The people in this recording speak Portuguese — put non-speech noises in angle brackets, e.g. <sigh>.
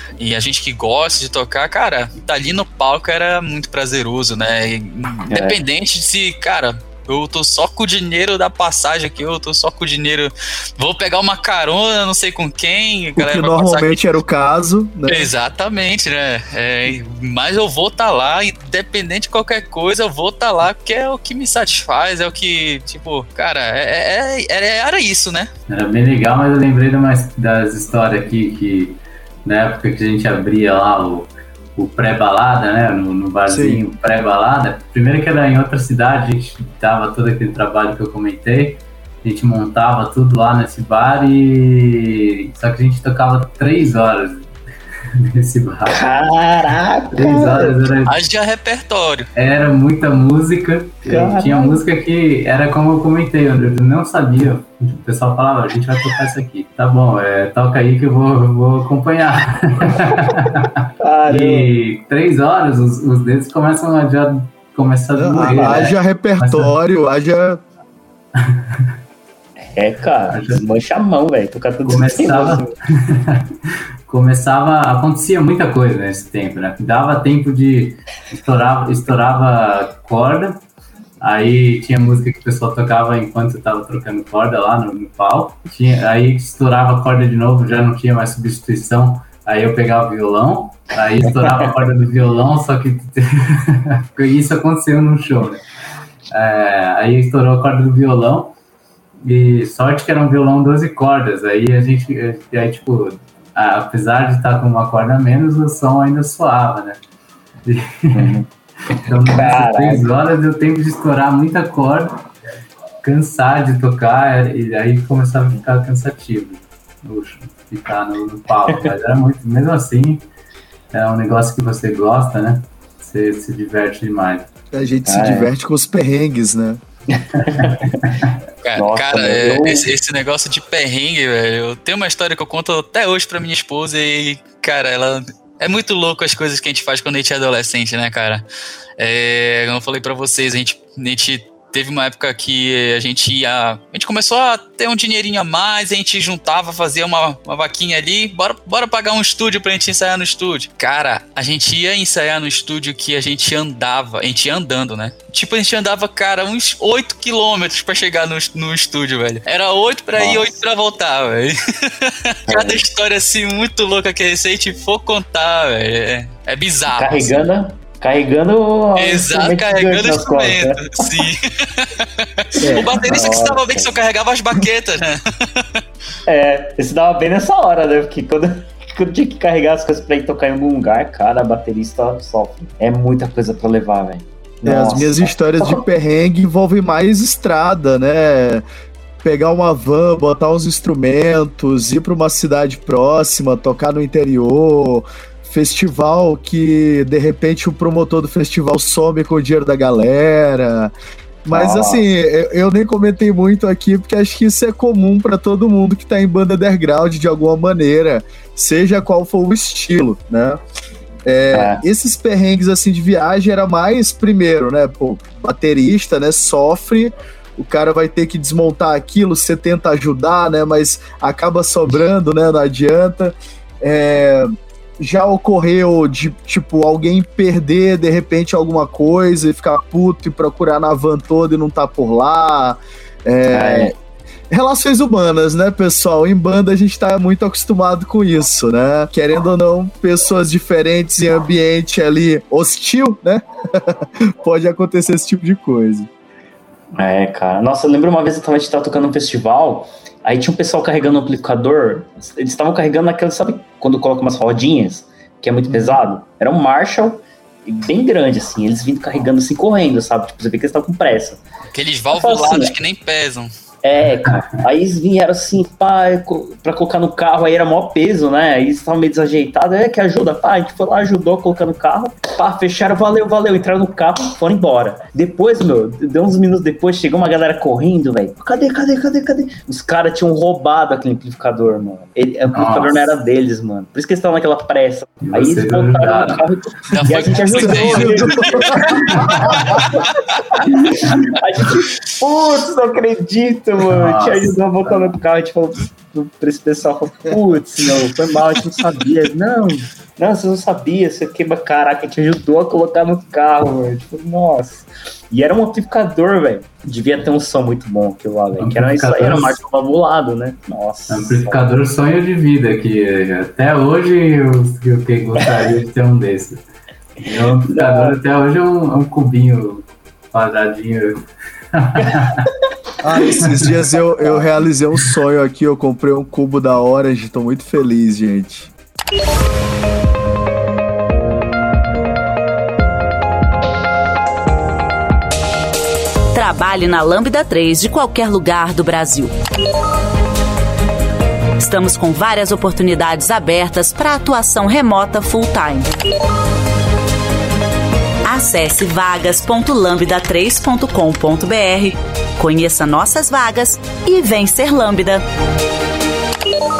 E a gente que gosta de tocar, cara, tá ali no palco era muito prazeroso, né? Independente é. de se, cara, eu tô só com o dinheiro da passagem aqui, eu tô só com o dinheiro. Vou pegar uma carona, não sei com quem. O que normalmente era o caso, né? Exatamente, né? É, mas eu vou estar tá lá, independente de qualquer coisa, eu vou estar tá lá, porque é o que me satisfaz, é o que, tipo, cara, é, é, é era isso, né? Era bem legal, mas eu lembrei de uma, das histórias aqui que na época que a gente abria lá o o pré-balada, né? No, no barzinho pré-balada. Primeiro que era em outra cidade, a gente dava todo aquele trabalho que eu comentei. A gente montava tudo lá nesse bar e. Só que a gente tocava três horas <laughs> nesse bar. Caraca! Três horas era. Haja repertório. Era muita música. Tinha música que era como eu comentei, eu não sabia. O pessoal falava, a gente vai tocar isso aqui. Tá bom, é, toca aí que eu vou, vou acompanhar. <laughs> e três horas, os, os dedos começam a já começar a morrer. Né? Haja né? repertório, haja. <laughs> É, cara, desmancha a mão, velho. Tocar tudo Começava... Começava, acontecia muita coisa nesse tempo, né? Dava tempo de estourava, estourava corda, aí tinha música que o pessoal tocava enquanto estava trocando corda lá no, no palco, tinha, aí estourava corda de novo, já não tinha mais substituição, aí eu pegava o violão, aí estourava a corda do violão, só que <laughs> isso aconteceu num show, né? É, aí estourou a corda do violão, e sorte que era um violão 12 cordas, aí a gente, aí tipo, apesar de estar com uma corda a menos, o som ainda soava, né? Uhum. <laughs> então, nessas três horas deu tempo de estourar muita corda, cansar de tocar, e aí começava a ficar cansativo, ficar no, no palco. Mas era muito, mesmo assim, é um negócio que você gosta, né? Você se diverte demais. A gente ah, se é. diverte com os perrengues, né? Cara, Nossa, cara é, esse, esse, negócio de perrengue, velho. Eu tenho uma história que eu conto até hoje pra minha esposa e, cara, ela. É muito louco as coisas que a gente faz quando a gente é adolescente, né, cara? É, eu falei para vocês, a gente, a gente teve uma época que a gente ia. A gente começou a ter um dinheirinho a mais, a gente juntava, fazia uma, uma vaquinha ali, bora, bora pagar um estúdio pra gente ensaiar no estúdio. Cara, a gente ia ensaiar no estúdio que a gente andava, a gente ia andando, né? Tipo, a gente andava, cara, uns 8 quilômetros pra chegar no, no estúdio, velho. Era 8 pra Nossa. ir, 8 pra voltar, velho. <laughs> Cada história assim muito louca que a gente for contar, velho. É, é bizarro. Carregando, assim carregando Exato, carregando instrumento. Né? Sim. <laughs> É, o baterista que estava bem que só carregava as baquetas, né? É, esse dava bem nessa hora, né? Porque quando, <laughs> quando tinha que carregar as coisas pra ir tocar em algum lugar, cara, a baterista sofre. É muita coisa pra levar, velho. É, as minhas histórias de <laughs> perrengue envolvem mais estrada, né? Pegar uma van, botar uns instrumentos, ir para uma cidade próxima, tocar no interior, festival que de repente o promotor do festival some com o dinheiro da galera. Mas assim, eu, eu, nem comentei muito aqui porque acho que isso é comum para todo mundo que tá em banda underground de alguma maneira, seja qual for o estilo, né? É, é. Esses perrengues assim de viagem era mais primeiro, né? Pô, baterista, né? Sofre, o cara vai ter que desmontar aquilo, você tenta ajudar, né? Mas acaba sobrando, né? Não adianta. É, já ocorreu de, tipo, alguém perder de repente alguma coisa e ficar puto e procurar na van toda e não tá por lá. É, é. Relações humanas, né, pessoal? Em banda a gente tá muito acostumado com isso, né? Querendo ou não, pessoas diferentes em ambiente ali hostil, né? <laughs> Pode acontecer esse tipo de coisa. É, cara. Nossa, eu lembro uma vez eu tava, a gente tava tocando num festival, aí tinha um pessoal carregando um amplificador. Eles estavam carregando aquele, sabe, quando coloca umas rodinhas, que é muito pesado? Era um Marshall bem grande, assim. Eles vindo carregando assim, correndo, sabe? Tipo, você vê que eles estavam com pressa. Aqueles valvulados assim, que nem pesam. É, cara. Aí eles vieram assim, pá, pra colocar no carro, aí era maior peso, né? Aí eles estavam meio desajeitados, é que ajuda, pá, a gente foi lá, ajudou a colocar no carro, pá, fecharam, valeu, valeu, entraram no carro, foram embora. Depois, meu, deu uns minutos depois, chegou uma galera correndo, velho. Cadê, cadê, cadê, cadê? Os caras tinham roubado aquele amplificador, mano. Ele, o amplificador não era deles, mano. Por isso que eles estavam naquela pressa. aí eles voltaram no carro e, e a gente ajudou. <laughs> <laughs> a gente, putz, não acredito, mano. Gente ajudou a voltar no carro, a gente falou pra esse pessoal, putz, não, foi mal, a gente não sabia. Não, não, você não sabia, você queima, caraca, a gente ajudou a colocar no carro, mano. Tipo, nossa. E era um amplificador, velho. Devia ter um som muito bom aquilo lá, velho. Que era isso aí, era mais valvulado, né? Nossa. Amplificador sonho de vida, que até hoje eu, eu gostaria de ter um desses. O amplificador até hoje é um, é um cubinho quadradinho <laughs> ah, esses dias eu, eu realizei um sonho aqui, eu comprei um cubo da Orange, tô muito feliz, gente. Trabalhe na Lambda 3 de qualquer lugar do Brasil. Estamos com várias oportunidades abertas para atuação remota full-time. Acesse vagas.lambda3.com.br, conheça nossas vagas e vem ser Lambda.